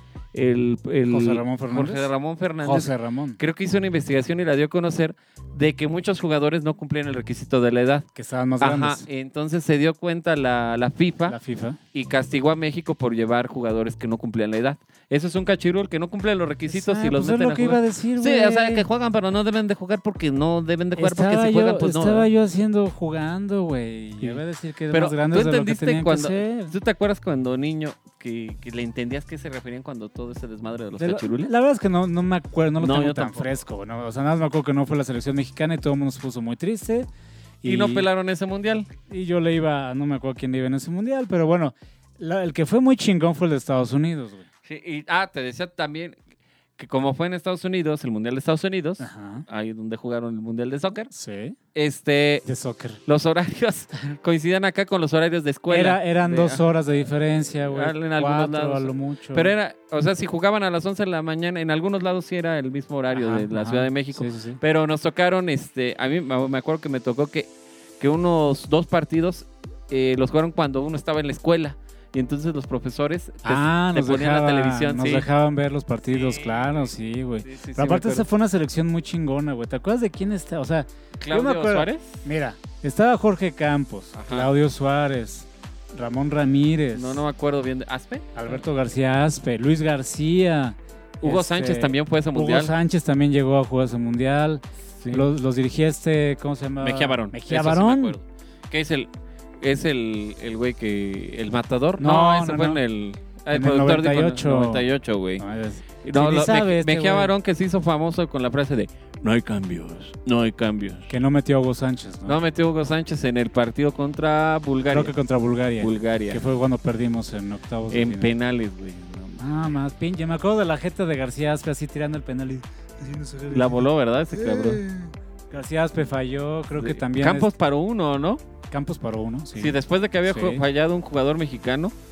el- el- José Ramón Fernández. Jorge Ramón Fernández. José Ramón, Creo que hizo una investigación y la dio a conocer de que muchos jugadores no cumplían el requisito de la edad. que estaban más Ajá, grandes. entonces se dio cuenta la, la FIFA La FIFA. y castigó a México por llevar jugadores que no cumplían la edad. Eso es un cachirul que no cumple los requisitos y Exacto, los pues es meten lo a que jugar. iba a decir, Sí, o sea, güey. que juegan, pero no deben de jugar porque no deben de jugar Estaba, porque si juegan, yo, pues no. estaba ¿verdad? yo haciendo, jugando, güey. Y Sí. iba a decir que Pero más tú grandes de lo que entendiste tenían cuando. que ser. ¿Tú te acuerdas cuando niño que, que le entendías que se referían cuando todo ese desmadre de los De lo- cachirules? la verdad es que no, no me acuerdo, no lo No, tengo yo tan tampoco. fresco. ¿no? O sea, nada más me acuerdo que no fue la selección mexicana y todo el mundo se puso muy triste. Y, no pelaron ese mundial. Y yo le iba, no me acuerdo quién le iba en ese mundial, pero bueno, la- el que fue muy chingón fue el de Estados Unidos, güey. Sí, y, ah, te decía también que como fue en Estados Unidos, el mundial de Estados Unidos, Ajá. ahí donde jugaron el mundial de soccer, Sí. este, De soccer. los horarios coincidían acá con los horarios de escuela. Era, eran De- dos horas de diferencia, güey. Ah, en algunos Cuatro lados. a lo mucho. Pero era, o sea, si jugaban a las 11 de la mañana, en algunos lados sí era el mismo horario Ajá, de la ajá. Ciudad de México. Sí, sí, sí. Pero nos tocaron, este, a mí me me acuerdo que me tocó que, que unos dos partidos eh, los jugaron cuando uno estaba en la escuela. Y entonces los profesores te, Ah, te nos ponían dejaban, la televisión. nos sí. dejaban ver los partidos, Sí. claro, sí, güey. Sí, sí, sí, Pero me aparte acuerdo. esa fue una selección muy chingona, güey. ¿Te acuerdas de quién está? O sea, Claudio yo me acuerdo. Suárez. mira, estaba Jorge Campos, Ajá. Claudio Suárez, Ramón Ramírez, No, no me acuerdo bien. de- ¿Aspe? Alberto García Aspe, Luis García, Hugo este, Sánchez también fue a ese Hugo mundial. Sánchez también llegó a jugar su mundial. Sí. Los, los dirigía este, ¿cómo se llama? Mejía Barón. Mejía eso sí me Barón. acuerdo. que es el es el el güey que el matador. No, No, ese no, fue no. en el ah, En el productor dijo, 98. 98, güey. No, es- No, ni lo- Ah, sabe Me- este Mejía güey. Barón que se hizo famoso con la frase de no hay cambios, no hay cambios. que no metió a Hugo Sánchez, ¿no? No metió Hugo Sánchez en el partido contra Bulgaria. Creo que contra Bulgaria, Bulgaria. que fue cuando perdimos en octavos. de en final. penales, güey. No mames. Nada más, pinche. Me acuerdo de la gente de García Aspe así tirando el penal y haciéndose ver. La voló, ¿verdad? Ese cabrón. García Aspe falló, creo que Sí. también. Campos paró uno, ¿no? es- Campos paró uno, sí. Sí, después de que había Sí. ju- fallado un jugador mexicano,